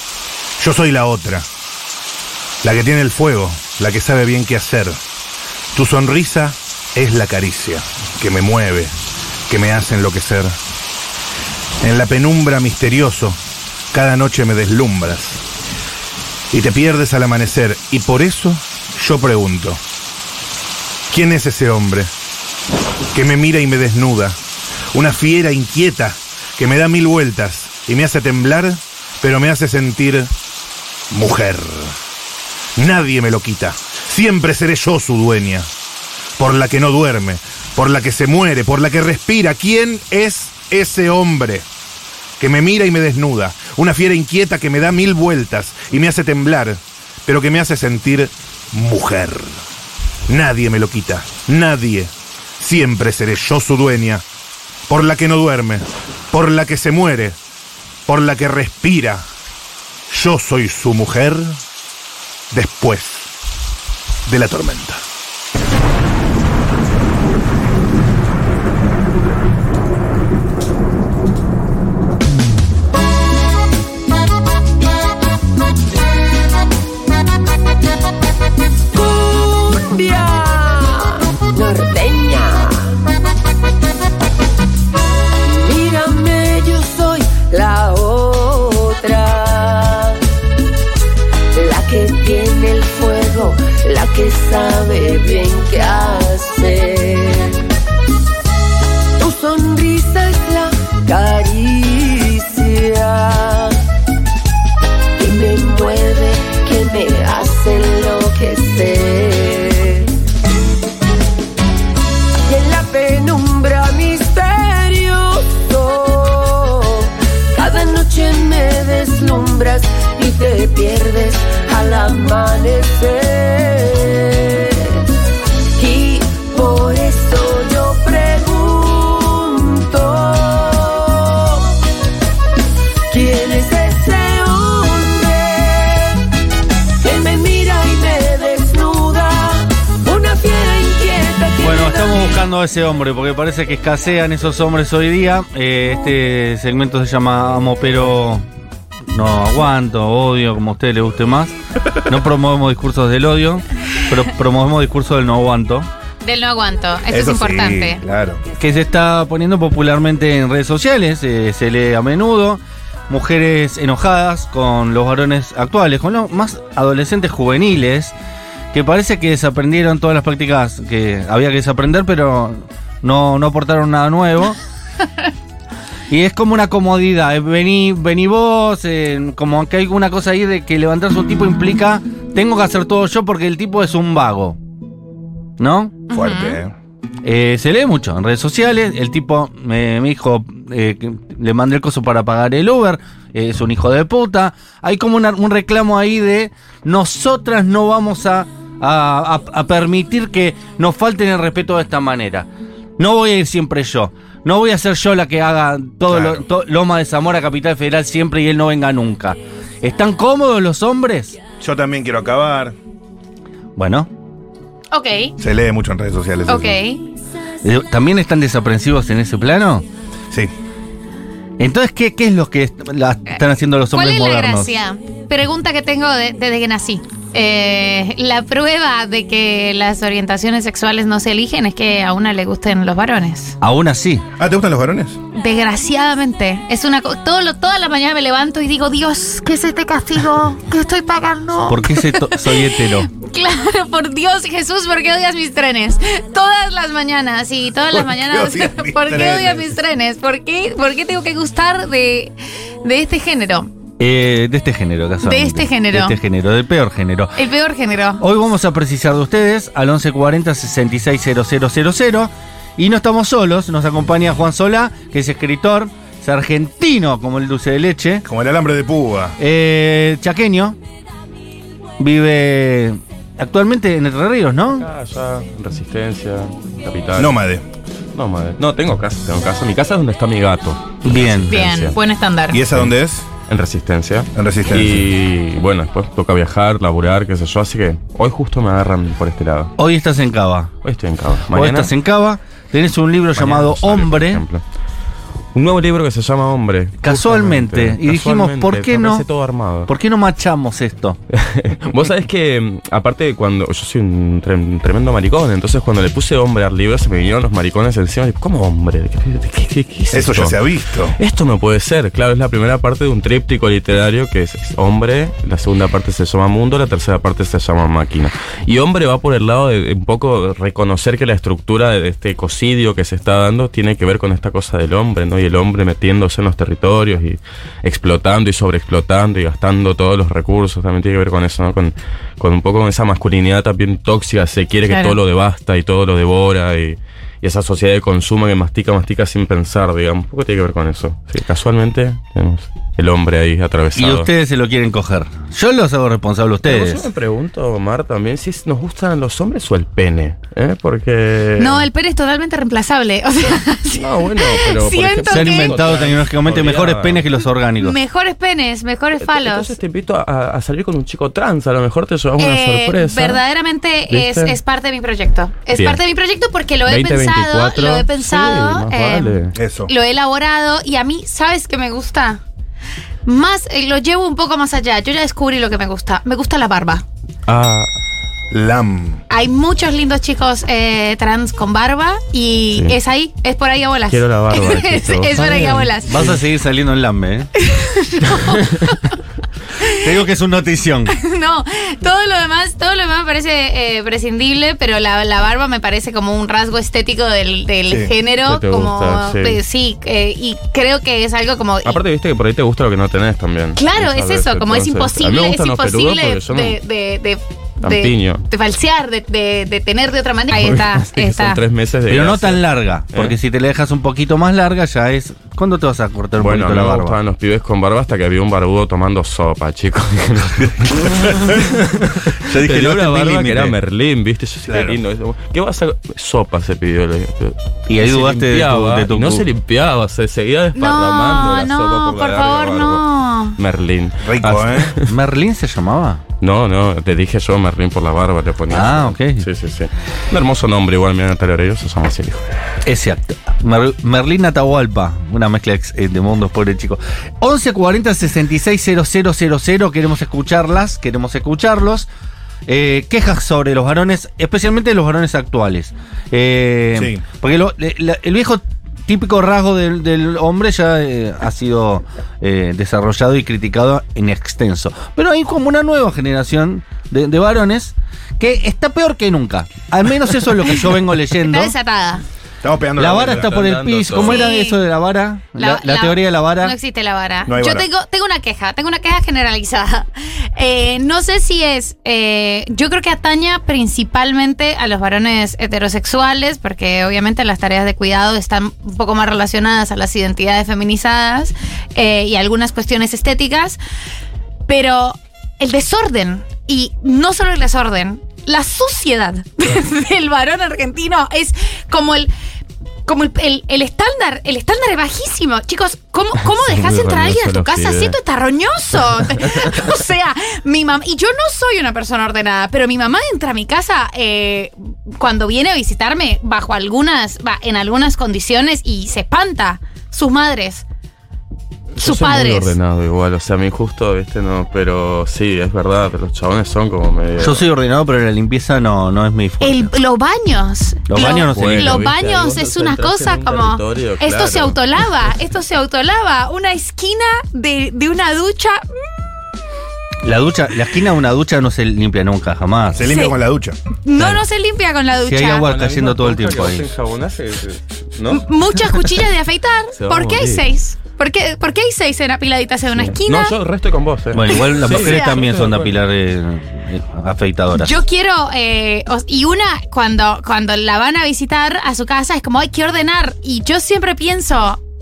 Yo soy la otra. La que tiene el fuego, la que sabe bien qué hacer. Tu sonrisa es la caricia que me mueve, que me hace enloquecer. En la penumbra misterioso, cada noche me deslumbras y te pierdes al amanecer. Y por eso yo pregunto, ¿quién es ese hombre que me mira y me desnuda? Una fiera inquieta que me da mil vueltas y me hace temblar, pero me hace sentir mujer. Nadie me lo quita. Siempre seré yo su dueña. Por la que no duerme, por la que se muere, por la que respira. ¿Quién es ese hombre? que me mira y me desnuda, una fiera inquieta que me da mil vueltas y me hace temblar, pero que me hace sentir mujer. Nadie me lo quita, nadie. Siempre seré yo su dueña, por la que no duerme, por la que se muere, por la que respira. Yo soy su mujer después de la tormenta. Cumbia norteña. Mírame, yo soy la otra. La que tiene el fuego, la que sabe bien qué hacer. Tu sonrisa es la caricia que me mueve, que me hace enloquecer. Y en la penumbra misterioso, cada noche me deslumbras y te pierdes al amanecer. Y por eso yo pregunto, ¿Quién es ese hombre que me mira y me desnuda? Una fiera inquieta que me Bueno, da estamos mil buscando a ese hombre porque parece que escasean esos hombres hoy día. Eh, este segmento se llama Amo pero no aguanto, odio, como a usted le guste más. No promovemos discursos del odio, pero promovemos discursos del no aguanto, Del no aguanto, eso, es sí, importante. claro. que se está poniendo popularmente en redes sociales, eh, se lee a menudo. Mujeres enojadas con los varones actuales, con los más adolescentes juveniles, que parece que desaprendieron todas las prácticas que había que desaprender, pero no, no aportaron nada nuevo. y es como una comodidad, eh, vení, vení vos, eh, como que hay una cosa ahí de que levantarse un tipo implica, tengo que hacer todo yo porque el tipo es un vago. ¿No? Fuerte, ¿eh? Eh, se lee mucho en redes sociales. El tipo eh, me dijo, eh, que le mandé el coso para pagar el Uber. eh, es un hijo de puta. Hay como una- un reclamo ahí de nosotras no vamos a, a- a- a permitir que nos falten el respeto de esta manera. No voy a ir siempre yo. No voy a ser yo la que haga todo Claro. lo, to- Loma de Zamora, Capital Federal, siempre y él no venga nunca. ¿Están cómodos los hombres? Yo también quiero acabar. Bueno, Ok, Se lee mucho en redes sociales. eso. ok. eh, ¿también están desaprensivos en ese plano? Sí. Entonces, ¿qué, qué es lo que est- la- están haciendo los Eh, ¿Cuál hombres es la modernos? gracia? Pregunta que tengo de- desde que nací. Eh, la prueba de que las orientaciones sexuales no se eligen es que a una le gusten los varones. Aún así, Ah, ¿te gustan los varones? Desgraciadamente, es una co- todo lo, toda la mañana me levanto y digo, Dios, ¿qué es este castigo que estoy pagando? ¿por qué se to- soy hetero? Claro, por Dios, Jesús, ¿por qué odias mis trenes? Todas las mañanas, y todas las ¿Por qué mañanas. odias mis ¿Por qué trenes? odias mis trenes? ¿Por qué, por qué tengo que gustar de, de este género? Eh, de este género, casualmente. De este género. De este género, del peor género. El peor género. Hoy vamos a precisar de ustedes al 1140-660000 y no estamos solos, nos acompaña Juan Solá, que es escritor, es argentino como el dulce de leche, Como el alambre de púa. eh, chaqueño, vive actualmente en Entre Ríos, ¿no? Casa, Resistencia, Capital. Nómade. no, madre. No, tengo casa, tengo casa. Mi casa es donde está mi gato, Bien. Bien, Gracias. buen estándar. ¿Y esa dónde es? en Resistencia. En Resistencia. Y bueno, después toca viajar, laburar, qué sé yo. Así que hoy justo me agarran por este lado. Hoy estás en Cava. Hoy estoy en Cava. Vos estás en Cava, tenés un libro mañana llamado no sale, por Hombre. ejemplo. Un nuevo libro que se llama Hombre. Casualmente. justamente. Y dijimos, ¿por qué me no? parece todo armado. ¿Por qué no machamos esto? Vos sabés que, mm, aparte, de cuando. Yo soy un tre- tremendo maricón, entonces cuando le puse hombre al libro se me vinieron los maricones encima. y, ¿Cómo hombre? ¿Qué, qué- qué- qué es Eso esto? ya se ha visto. Esto no puede ser, claro, es la primera parte de un tríptico literario que es, es hombre, la segunda parte se llama mundo, la tercera parte se llama máquina. Y hombre va por el lado de, de un poco reconocer que la estructura de este ecocidio que se está dando tiene que ver con esta cosa del hombre, ¿no? Y el hombre metiéndose en los territorios y explotando y sobreexplotando y gastando todos los recursos, también tiene que ver con eso, ¿no? Con, con un poco con esa masculinidad también tóxica, se quiere que Claro. todo lo devasta y todo lo devora y y esa sociedad de consumo que mastica, mastica sin pensar, digamos. Un poco tiene que ver con eso. Sí, casualmente tenemos el hombre ahí Y atravesado. ustedes se lo quieren coger. Yo los hago responsable a Pero Yo me ustedes. pregunto, Omar, también si es- nos gustan los hombres o el pene. ¿eh? Porque. No, el pene es totalmente reemplazable. O sea, sí. No, bueno, pero. por Siento ejemplo, Se han que- inventado tecnológicamente Podría- mejores penes que los orgánicos. mejores penes, mejores falos. Entonces te invito a, a salir con un chico trans. A lo mejor te llevas una Eh, sorpresa. verdaderamente es, ¿Viste? es parte de mi proyecto. Es Bien. parte de mi proyecto porque lo he 2024. pensado, lo he pensado, Sí, más eh, vale. Eso. lo he elaborado y a mí, ¿sabes qué me gusta? Más, eh, lo llevo un poco más allá. Yo ya descubrí lo que me gusta. Me gusta la barba. Ah, Lam. Hay muchos lindos chicos eh, trans con barba y Sí. es ahí, es por ahí abuelas. Quiero la barba, es, chicos. es por ahí Ah, abuelas. Vas a seguir saliendo en lambe, ¿eh? Te digo que es una notición. No, todo lo demás, todo lo demás me parece eh, prescindible, pero la, la barba me parece como un rasgo estético del, del Sí, género, que te como gusta, sí. eh, sí, eh, y creo que es algo como aparte, viste que por ahí te gusta lo que no tenés también. Claro, Muchas es veces, eso, como es entonces, a mí imposible, me es gustan los peludos imposible porque yo no- de, de, de, de, Campiño. de falsear, de, de, de tener de otra manera. Ahí está, Así que está. Son tres meses de Pero no gracia. tan larga, porque ¿Eh? si te la dejas un poquito más larga ya es... ¿Cuándo te vas a cortar un Bueno, poquito no la me barba? gustaban los pibes con barba hasta que había un barbudo tomando sopa, chicos. Yo Tenía no, una este es mi barba que límite. era Merlín, ¿viste? Yo sí que Claro. lindo. eso. ¿Qué vas a Sopa se pidió. le- Y ahí se dudaste de tu- limpiaba, de tu y No cu. se limpiaba, se seguía No, desparramando la sopa no, la por larga favor, barba. no. Merlín. Rico, Ah, ¿eh? ¿Merlín se llamaba? No, no, te dije yo Merlín por la barba, le ponía. Ah, ok. Sí, sí, sí. Un hermoso nombre, igual, mira, Natalio se llama así, hijo. Exacto. Mer- Merlín Atahualpa, una mezcla ex- eh, de mundos, pobre chico. 1140 660000, queremos escucharlas, queremos escucharlos. Eh, quejas sobre los varones, especialmente los varones actuales. Eh, Sí. Porque lo- le- la- el viejo típico rasgo del, del hombre ya eh, ha sido eh, desarrollado y criticado en extenso. Pero hay como una nueva generación de, de varones que está peor que nunca. Al menos eso es lo que yo vengo leyendo. Está desatada. Estamos pegando La vara vuelta. está por el Están piso. dando ¿Cómo todo. era Sí. eso de la vara? La, la teoría de la No vara. existe la vara. No hay Yo vara. Tengo, tengo una queja, tengo una queja generalizada. Eh, no sé si es, eh, yo creo que ataña principalmente a los varones heterosexuales, porque obviamente las tareas de cuidado están un poco más relacionadas a las identidades feminizadas eh, y algunas cuestiones estéticas, pero el desorden, y no solo el desorden, la suciedad del varón argentino es como el como el, el- el estándar, el estándar es bajísimo. Chicos, ¿cómo, cómo Son dejas muy entrar a alguien a roñosos tu los casa? pibes. Siento está roñoso. o sea, mi mamá, y yo no soy una persona ordenada, pero mi mamá entra a mi casa eh, cuando viene a visitarme bajo algunas, va, en algunas condiciones y se espanta. Sus madres, Yo sus soy muy padres. ordenado igual, o sea, a mí justo, viste, no, pero sí, es verdad, los chabones son como medio... Yo soy ordenado, pero la limpieza no, no es mi fuerte. El- los baños. Los Lo- baños no se los limpian. Bueno, viste, baños ahí vos es una entraste cosa en un como. territorio, Esto claro. se autolava, esto se autolava. Una esquina de, de una ducha. La ducha, la esquina de una ducha no se limpia nunca, jamás. Se limpia Sí. con la ducha. No, no se limpia con la ducha. Si hay agua Con la cayendo misma todo el esponja tiempo que ahí. vos enjabonás, eh, eh, ¿no? M- Muchas cuchillas de afeitar. Se va a ¿Por qué hay morir. seis? ¿Por qué, por qué hay seis en apiladitas en una esquina? No, yo el resto con vos, eh. Bueno, igual las Sí, mujeres sí, también sí, son de bueno. apilar eh, eh, afeitadoras. Yo quiero, eh, os- y una, cuando, cuando la van a visitar a su casa, es como, hay que ordenar. Y yo siempre pienso,